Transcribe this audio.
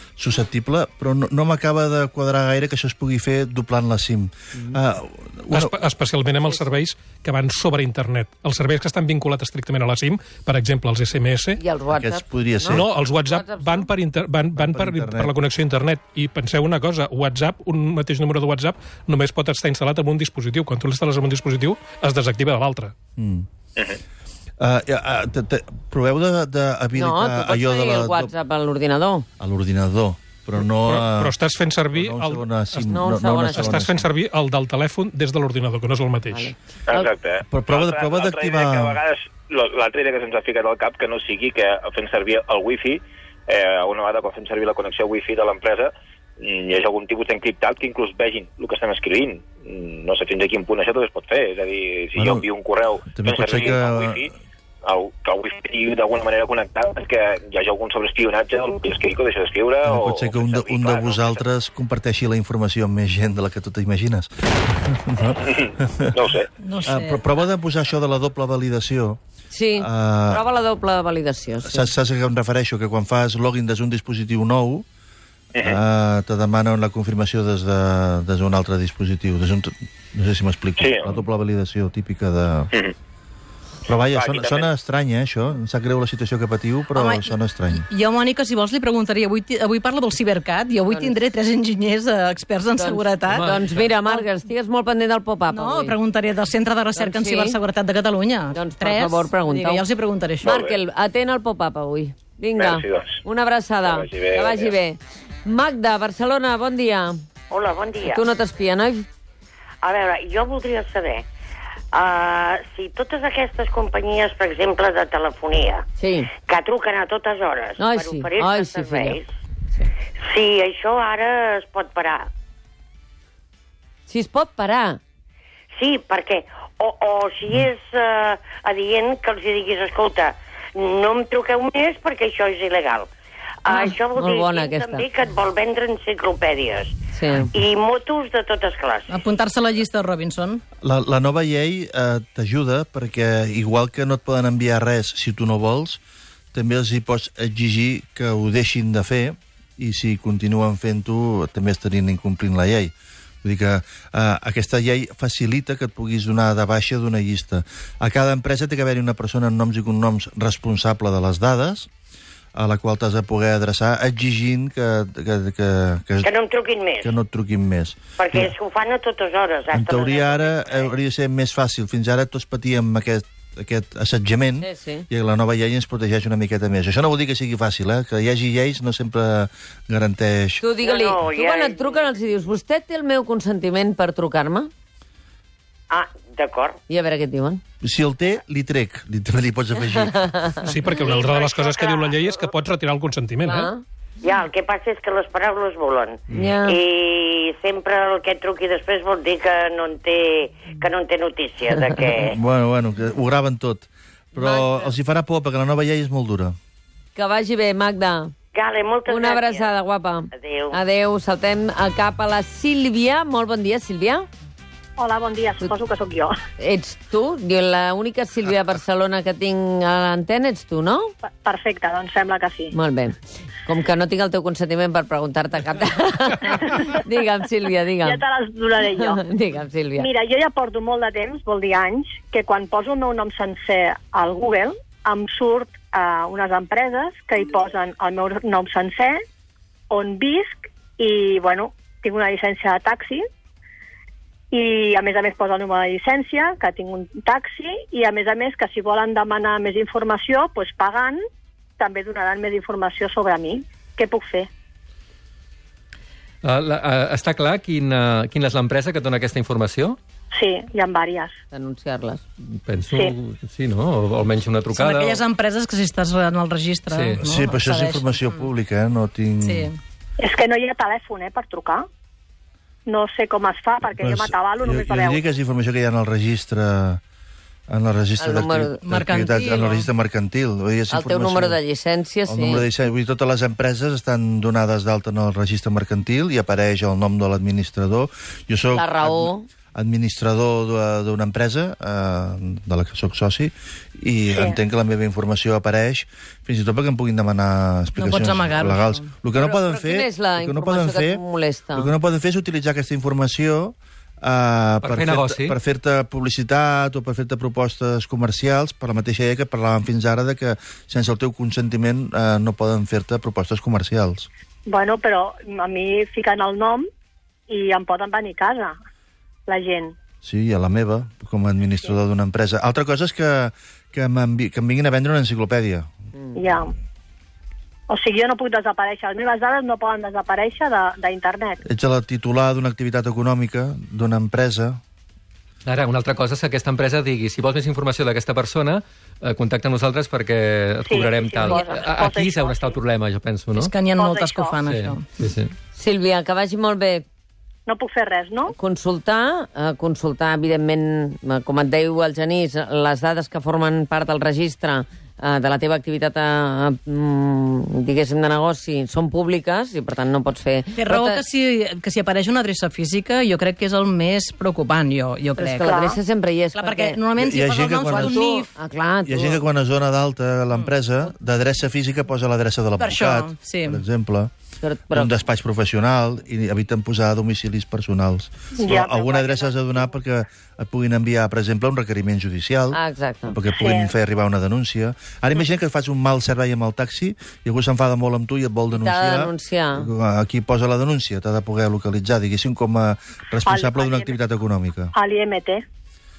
susceptible, però no, no m'acaba de quadrar gaire que això es pugui fer doblant la SIM. Mm -hmm. uh, Espe especialment amb els serveis que van sobre internet. Els serveis que estan vinculats estrictament a la SIM, per exemple, els SMS... I els Aquests WhatsApp. podria ser. No, els WhatsApp WhatsApp, van per, inter, van, van per, per, internet. per la connexió a internet. I penseu una cosa, WhatsApp, un mateix número de WhatsApp, només pot estar instal·lat en un dispositiu. Quan tu l'instal·les en un dispositiu, es desactiva de l'altre. Mhm. Uh, uh, te, te, mm. proveu de- No, d'habilitar tu de, pots eh, allò de tenir la, el WhatsApp a l'ordinador. a l'ordinador, però no... Però, a- però estàs fent servir... no, el, una segona SIM, No, no, un no, segon, una estàs segona estàs fent SIM. servir el del telèfon des de l'ordinador, que no és el mateix. Exacte. eh. Però prova de- L'altra- prova l'altra d'activar- idea que a vegades- lo- L'altra idea que se'ns ha ficat al cap, que no sigui que fent servir el wifi, eh, una vegada quan fem servir la connexió wifi de l'empresa, mm, hi hagi algun tipus d'encriptat que inclús vegin el que estem escrivint. Mm, No sé fins a quin punt això també es pot fer. És a dir, si Bueno, jo envio un correu també fent pot ser servir el que- wifi, el, que el wifi estigui d'alguna manera connectat perquè hi hagi algun sobreespionatge del que escric o deixo d'escriure. També o- pot ser que o un de, servir, un de clar, no? vosaltres comparteixi la informació amb més gent de la que tu t'imagines. No ho sé. No sé. Uh, però prova de posar això de la doble validació. Sí, Eh, Ah. prova la doble validació. Sí. Saps, saps a què em refereixo? Que quan fas login des d'un dispositiu nou, eh, te demanen la confirmació des de- des d'un de, altre dispositiu. Des d'un, no sé si m'explico. Sí. La doble validació típica de... Mhm. Però vaja, Clar, sona, aquí també- sona estrany, eh, això. Em sap greu la situació que patiu, però Home, sona estrany. Jo, Mònica, si vols, li preguntaria. Avui, ti- avui parla del cibercat i avui tindré tres enginyers eh, experts en seguretat. Doncs mira, Marc, estigues molt pendent del pop-up No, avui. preguntaré del Centre de Recerca Doncs doncs sí. sí. en Ciberseguretat de Catalunya. Doncs, per Tres, favor, pregunta-ho. Digue, ja els hi preguntaré això. Marc, el- atén al pop-up avui. Vinga, Merci, doncs. una abraçada. Que vagi bé, que vagi adéu. bé. Magda, Barcelona, bon dia. Hola, bon dia. Tu no t'espia, no? A veure, jo voldria saber uh, si totes aquestes companyies, per exemple, de telefonia, Sí. que truquen a totes hores Ai, per sí. oferir Ai, sí, serveis, Sí. si això ara es pot parar. Si es pot parar. Sí, perquè... O, o Mm. si és uh, adient que els hi diguis, escolta, no em truqueu més perquè això és il·legal. Ah, Ah, això vol molt dir bona, gent aquesta. també que et vol vendre enciclopèdies Sí. i motos de totes classes. Apuntar-se a la llista, Robinson. La, la nova llei eh, t'ajuda perquè, igual que no et poden enviar res si tu no vols, també els hi pots exigir que ho deixin de fer i si continuen fent-ho també estarien incomplint la llei. Vull dir que eh, aquesta llei facilita que et puguis donar de baixa d'una llista. A cada empresa té que haver-hi una persona amb noms i cognoms responsable de les dades a la qual t'has de poder adreçar exigint que, que, que, que, Que no em truquin més, que no et truquin més. perquè és que ho fan a totes hores. En hasta les teoria ara hores. hauria de ser més fàcil. Fins ara tots patíem aquest, aquest assetjament Sí, sí. Mm? i la nova llei ens protegeix una miqueta més. Això no vol dir que sigui fàcil, eh? que hi hagi lleis no sempre garanteix... Tu digue-li, No, no, tu ja- quan et truquen els hi dius, vostè té el meu consentiment per trucar-me? Ah, d'acord. I a veure què et diuen. Si el té, li trec, li, també li pots afegir. Sí, perquè una altra de les coses que diu la llei és que pots retirar el consentiment, eh? Clar. Ja, el que passa és que les paraules volen. Ja. I sempre el que et truqui després vol dir que no en té, que no en té notícia de que... bueno, bueno, que ho graven tot. Però els hi farà por, perquè la nova llei és molt dura. Que vagi bé, Magda. Gale, moltes Una gràcies. abraçada, guapa. Adéu. Adéu. Saltem a cap a la Sílvia. Molt bon dia, Sílvia. Hola, bon dia, suposo que sóc jo. Ah. Ets tu? Diu, L'única Sílvia de Barcelona que tinc a l'antena ets tu, no? Per- Perfecte, doncs sembla que sí. Molt bé. Com que no tinc el teu consentiment per preguntar-te cap... de- digue'm, Sílvia, Ja digue'm. te les donaré jo. digue'm, Sílvia. Mira, jo ja porto molt de temps, vol dir anys, que quan poso el meu nom sencer al Google em surt eh, unes empreses que hi posen el meu nom sencer, on visc, i, bueno, tinc una llicència de taxi, i a més a més posa el número de llicència, que tinc un taxi, i a més a més que si volen demanar més informació, doncs pagant, també donaran més informació sobre mi. Què puc fer? Uh, la, uh, està clar quina, quina és l'empresa que et dona aquesta informació? Sí, hi ha diverses. Denunciar-les. Penso... Sí. sí no? O, o almenys una Són trucada... aquelles empreses que si estàs en el registre... Sí. no? sí, però això és accedeix. Mm. informació pública, eh? no tinc... Sí. És que no hi ha telèfon, eh, per trucar. no sé com es fa, perquè pues, jo m'atabalo jo, només jo de veu. diria que és informació que hi ha en el registre en el registre El número d'activi- d'activitat, mercantil, en o- el registre mercantil. Vull dir, és El teu informació- número de llicència, El sí. número de llicència. Vull dir, totes les empreses estan donades d'alta en el registre mercantil i apareix el nom de l'administrador. Jo soc La raó. ad- administrador de- d'una empresa eh, de la que sóc soci i sí. entenc que la meva informació apareix fins i tot perquè em puguin demanar explicacions amagar-ho, legals. no. El que no Però- poden però fer, quina és la el que no poden informació que fer, et molesta? el que no poden fer és utilitzar aquesta informació Uh, Per fer negoci. per fer-te publicitat o per fer-te propostes comercials, per la mateixa idea que parlàvem fins ara de que sense el teu consentiment uh, no poden fer-te propostes comercials. Bueno, però a mi fiquen el nom i em poden venir a casa, la gent. Sí, i a la meva, com a administrador d'una empresa. Altra cosa és que, que, m'envi- que em vinguin a vendre una enciclopèdia. Mm. Ja. O sigui, jo no puc desaparèixer. Les meves dades no poden desaparèixer de- d'internet. De, Ets la titular d'una activitat econòmica, d'una empresa... Ara, una altra cosa és que aquesta empresa digui si vols més informació d'aquesta persona, eh, contacta nosaltres perquè et Sí, cobrarem sí, tal. posa- posa Aquí és això, on està el problema, jo penso, No? no? És que n'hi ha Tot moltes que ho això. fan, Sí, això. sí, sí. Sílvia, que vagi molt bé. no puc fer res, no? Consultar, eh, consultar, evidentment, eh, com et deiu el Genís, les dades que formen part del registre eh, de la teva activitat, eh, mm, diguéssim, de negoci, són públiques i, per tant, no pots fer... Té raó Però que si, que si apareix una adreça física jo crec que és el més preocupant, jo, jo Però és crec. que l'adreça sempre hi és, Clar, perquè normalment Hi si ha posa gent el que nom quan surt es- un NIF. Ah, clar, tu... Hi ha gent que quan es dona d'alta l'empresa, d'adreça física posa l'adreça de Per això, l'advocat, sí. per exemple, Però- però- però... un despatx professional, i eviten posar domicilis personals. Ja, però però alguna clar, adreça has de donar perquè et puguin enviar, per exemple, un requeriment judicial, Ah, exacte. perquè et puguin Sí. fer arribar una denúncia. Ara imagina que et fas un mal servei amb el taxi i algú s'enfada molt amb tu i et vol t'ha de denunciar. eh, denunciar. Aquí posa la denúncia, t'ha de poder localitzar, diguéssim, com a responsable Al- al- d'una activitat econòmica. A l'IMT.